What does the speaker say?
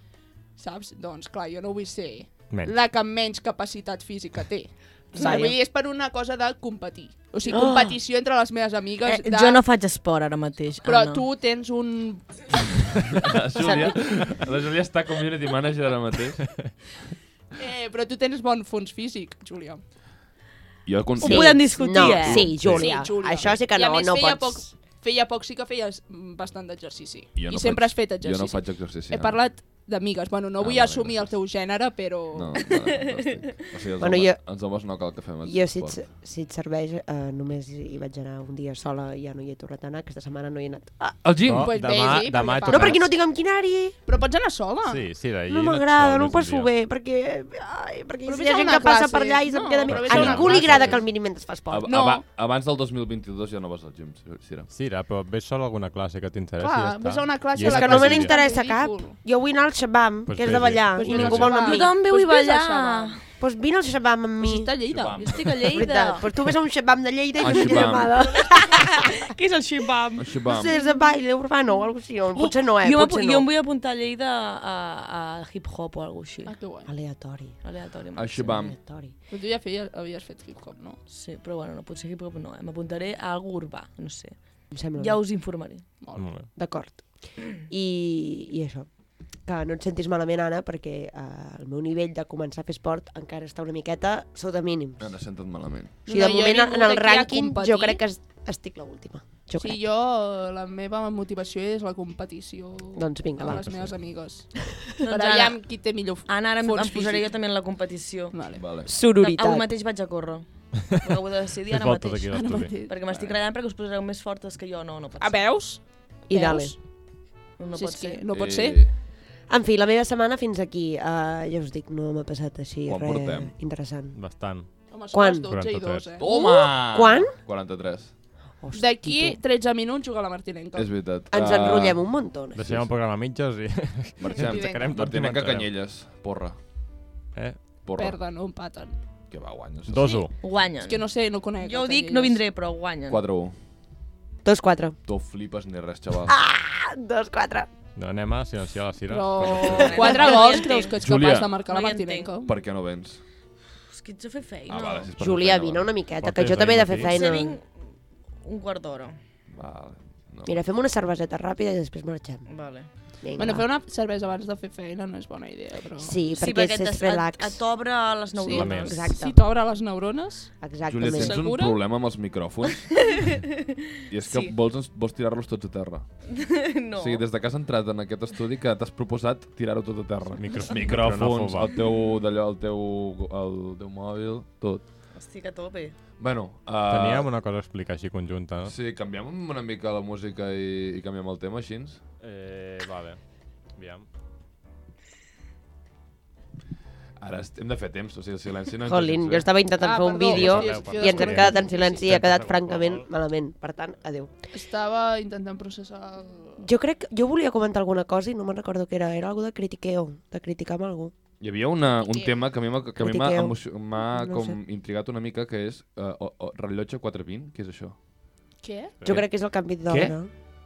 saps? Doncs clar, jo no vull ser Menys. la que menys capacitat física té. Vaja. Vull dir, és per una cosa de competir. O Ah. sigui, competició entre les meves amigues. Eh, de... jo no faig esport ara mateix, Però Anna. tu tens un Júlia, la Júlia està community manager ara mateix. Eh, però tu tens bon fons físic, Júlia. Jo Ho considero... podem discutir, no, eh? Sí, Júlia. Sí, Júlia. Això sí que I a no, més, no feia pots... Poc, feia poc sí que feies mm, bastant d'exercici. Jo no I sempre faig- has fet Jo exercici. no faig exercici. He Anna. parlat d'amigues. Bueno, no Ah, vull vale, assumir el gràcies. teu gènere, però... No, no, fantàstic. O sigui, els, Bueno, bueno, homes, jo- els homes no cal que fem Jo, si esport. et, si et serveix, eh, només hi vaig anar un dia sola i ja no hi he tornat a anar. Aquesta setmana no hi he anat. Ah, El gym! No, Pues demà, vés-hi, perquè demà et Ah, no, tocarà. perquè no tinc amb quinari. Però pots anar sola. Sí, sí, d'ahir. No et m'agrada, sobres no un ho passo dia. bé, perquè, ai, perquè Però vés hi a ha gent una que passa classe. per allà i se'm No, queda... però mirant. vés a A una ningú li classe. agrada que el miri mentre fa esport. Ab No. aba- Abans del 2022 ja no vas al gym, Sira. Sira, però ves sol a alguna classe que t'interessa i Clar, ja està. vés a una clase I a És la que és no el me classe que dic. n'interessa cap. Ridícul. Jo vull anar al xabam, Pues que és de vés-hi. ballar, Pues i vés-hi. ningú vol anar amb Tu mi. també vull Doncs vés a ballar. xaval. Doncs vine al xabam amb mi. Si està a Lleida. Xupam. Jo estic a És veritat. Lleida. Pues tu vés a un xabam de Lleida i Ah, fes una xabam. llamada. Què és el xipam? Així No va. sé, és de baile urbano o alguna cosa així. o Potser no, eh? Oh, jo, Potser jo em no. vull apuntar a Lleida a, a, a hip-hop o alguna cosa Ah, així. que guai. Aleatori. Ah. Aleatori. Així va. Aleatori. Però tu ja feies, havies fet hip-hop, no? Sí, però bueno, no, potser hip-hop no, eh? M'apuntaré a algú urbà, no sé. Em sembla Ja bé. us informaré. Molt. Molt bé. D'acord. I, I això, que no et sentis malament, Anna, perquè eh, el meu nivell de començar a fer esport encara està una miqueta sota mínims. Ara senta't malament. O sigui, de No, jo he moment, en vingut el aquí a rànquing, jo competir. crec que es- estic l'última. Jo Sí, crec. jo, la meva motivació és la competició Doncs vinga, amb va. les meves amigues. Doncs Per ara- aviam qui té millor Anna, ara em, fons em posaré jo físic. també en la competició. Vale. Vale. Sororitat. Avui mateix vaig a córrer. Ho acabo de decidir Fes ara voltes aquí mateix. a l'estudi. Perquè m'estic agradant perquè us posareu més fortes que jo. No, no pot A Ah, ser. veus? I Veus? dale. No si pot és que ser. no pot Eh, ser. En fi, la meva setmana fins aquí. Uh, ja us dic, no m'ha passat així Quan res portem? interessant. Bastant. Home, són Quan? les 12 i 2, eh? Toma! Quan? 43. Hosti, D'aquí tu. 13 minuts juga la Martinenca. És veritat. Ens Ah, enrotllem un muntó. eh? Deixem el programa a mitges i... Marxem. Ens aixecarem tot i Martinenca marxarem. Canyelles. Porra. Eh? Porra. Perden o empaten. Que va, guanyes. 2-1. Guanyen. És que no sé, no conec. Jo ho el dic, Canyelles. no vindré, però guanyen. 4-1. Dos, quatre. Tu flipes ni res, xaval. Dos, quatre. No, anem a silenciar la Sira. Però No. 4 No hi gols entenc. creus que ets Júlia. capaç de marcar la No hi entenc. Martinenca? Per què no vens? És que ets a fer feina. Ah, vale, si és per Júlia, feina, vine vale. una miqueta, Portes que jo ahir també he de fer matí. Potser feina. vinc un quart d'hora. Vale. No. Mira, fem una cerveseta ràpida i després marxem. Vale. Vinga, Bueno, va. fer una cervesa abans de fer feina no és bona idea, però... Sí, Sí, perquè, perquè sí, és et, des- et, relax. et t'obre les La neurones. ment. Exacte. Si t'obre les neurones... Júlia, Exactament. tens un Segura? problema amb els micròfons i és que Sí. vols, vols tirar-los tots a terra. No. O sigui, des de que has entrat en aquest estudi que t'has proposat tirar-ho tot a terra. Micro- Micròfons, micronòfoba. el teu, d'allò, el teu, el teu mòbil, tot. Estic a tope. Bueno, uh, Ah. Teníem una cosa a explicar així conjunta, no? Sí, canviem una mica la música i, i canviem el tema així. Eh, vale. Aviam. Ara est- hem de fer temps, o sigui, el silenci no ens Jolín, ajuda. jo estava intentant Ah, fer un perdó, vídeo sí, i sí, ens hem sí, quedat en sí, silenci sí, i ha quedat sí, sí, francament sí. malament. Per tant, adeu. Estava intentant processar... el- Jo crec que jo volia comentar alguna cosa i no me'n recordo què era. Era algo de critiqueo, de criticar amb algú. Hi havia una, un tema que a mi m'ha- que a mi m'ha Critiqueu. emotio- m'ha No ho com intrigat una mica, que és uh, o, o, rellotge 420, què és això? Què? Eh? Jo crec que és el canvi d'hora.